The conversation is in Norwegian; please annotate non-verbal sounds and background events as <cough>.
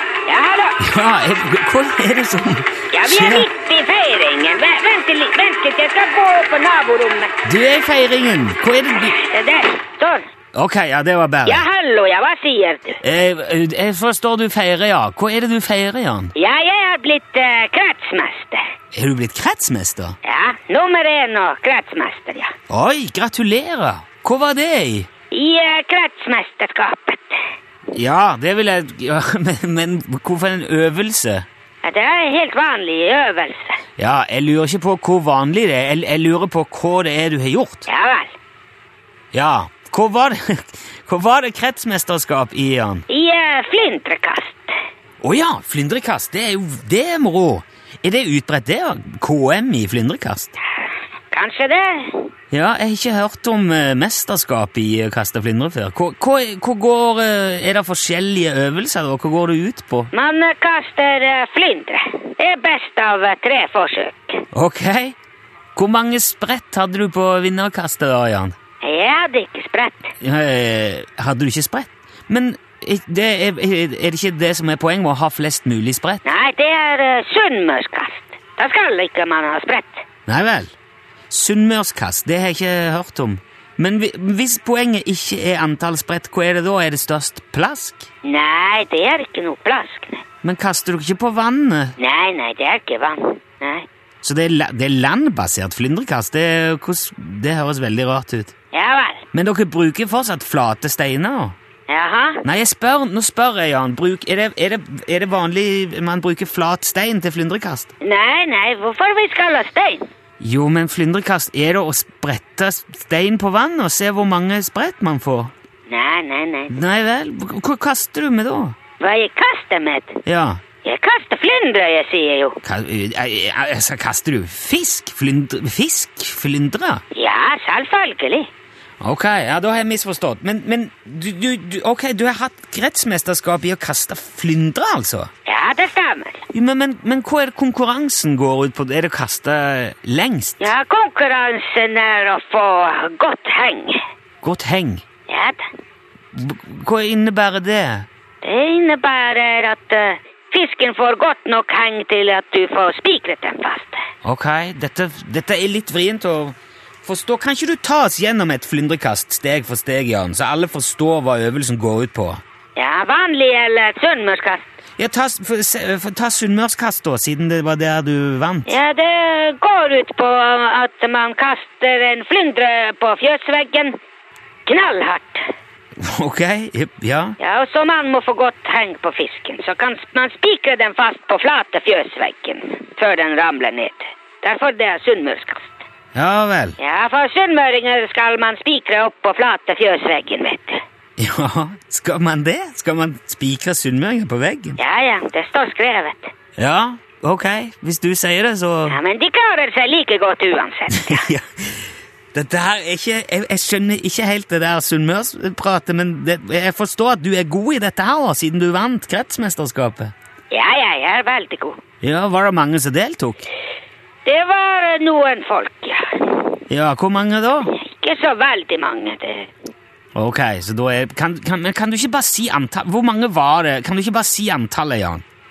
Ja, hallo. Ja, er, hva er det som Ja, vi er skjer? midt i feiringen. Ve- Vent litt, vent litt. Jeg skal gå opp på naborommet. Du er i feiringen. Hva er det du Det der. Sånn. Ok, ja, det var Ja, bare hallo, ja. Hva sier du? Eh, Jeg forstår du feirer, ja. Hva er det du feirer, Jan? Ja, jeg har blitt eh, kretsmester. Er du blitt kretsmester? Ja, nummer én og kretsmester, ja. Oi, gratulerer! Hva var det i? I eh, kretsmesterskapet. Ja, det vil jeg ja, <laughs> men, men hvorfor en øvelse? Ja, Det er en helt vanlig øvelse. Ja, jeg lurer ikke på hvor vanlig det er. Jeg, jeg lurer på hva det er du har gjort. Ja vel. Ja, hva var det, <laughs> hva var det kretsmesterskap i, Jan? I eh, flintrekast. Å ja, flyndrekast. Det er jo det er moro. Er det utbredt, det? ja? KM i flyndrekast? Kanskje det? Ja, jeg har ikke hørt om eh, mesterskap i å kaste flyndre før. Hva, hva, hva går eh, Er det forskjellige øvelser, da? Hva går det ut på? Man eh, kaster eh, flyndre. Det er best av eh, tre forsøk. Ok. Hvor mange sprett hadde du på vinnerkastet, da, Jan? Jeg hadde ikke spredt. Eh, Hadde du ikke spredt? Men eh, det er, er det ikke det som er poenget med å ha flest mulig spredt? Nei, det er eh, sunnmørskast. Da skal ikke man ha spredt. Nei vel. Sunnmørskast, det har jeg ikke hørt om. Men hvi- hvis poenget ikke er antall spredt, hva er det da? Er det størst plask? Nei, det er ikke noe plask. Nei, Men kaster du ikke på vannet? nei, nei det er ikke vann. Nei. Så det er, la- det er landbasert flyndrekast? Det, er- hvordan- det høres veldig rart ut. Ja vel. Men dere bruker fortsatt flate steiner? Jaha. Nei, jeg spør, nå spør jeg, Jan. Bruk, er, det, er, det, er det vanlig man bruker flat stein til flyndrekast? Nei, nei, hvorfor vi skal ha stein? Jo, men flyndrekast er det å sprette stein på vann og se hvor mange sprett man får. Nei, nei, nei. Nei vel, hva hva kaster du med da? Hva jeg kaster med? Ja, Jeg kaster flyndre, jeg sier jo. ka, eh, eh, altså, kaster du fisk? Flyndre, fisk? Flyndre? Ja, selvfølgelig. Ok, ja, da har jeg misforstått. Men, men du, du, du, ok, du har hatt kretsmesterskap i å kaste flyndre, altså? Ja, det stemmer. Jo, Men, men, men hva er det konkurransen går ut på? Er det å kaste lengst? Ja, konkurransen er å få godt heng. Godt heng. Ja da. Hva innebærer det? Det innebærer at eh, fisken får godt nok heng til at du får spikret den fast. Ok, dette, dette er litt vrient å forstå. Kan ikke du ta oss gjennom et flyndrekast steg for steg, Jan, så alle forstår hva øvelsen går ut på? Ja, vanlig eller sunnmørskast. Ja, ta, s- for, se- for, ta sunnmørskast, da, siden det var der du vant. Ja, det går ut på at man kaster en flyndre på fjøsveggen knallhardt. <laughs> Ok, jep, ja. Ja, og så man må få godt heng på fisken. Så kan s- man spikre den fast på flate fjøsveggen før den ramler ned. Derfor det er sunnmørskast. Ja vel. Ja, for sunnmøringer skal man spikre opp på flate fjøsveggen, vet du. Ja, skal man det? Skal man spikre sunnmøringer på veggen? Ja, ja, det står skrevet. Ja, ok. Hvis du sier det, så Ja, men de klarer seg like godt uansett. <laughs> ja. Dette her er ikke Jeg, jeg skjønner ikke helt det der sunnmørspratet, men det, jeg forstår at du er god i dette her, da, siden du vant kretsmesterskapet. Ja, ja, jeg er veldig god. Ja, var det mange som deltok? Det var eh, noen folk, ja. Ja, hvor mange da? Ikke så veldig mange. Det. Ok, så da er Kan, kan, men kan du ikke bare si antall Hvor mange var det? Kan du ikke bare si antallet, Jan?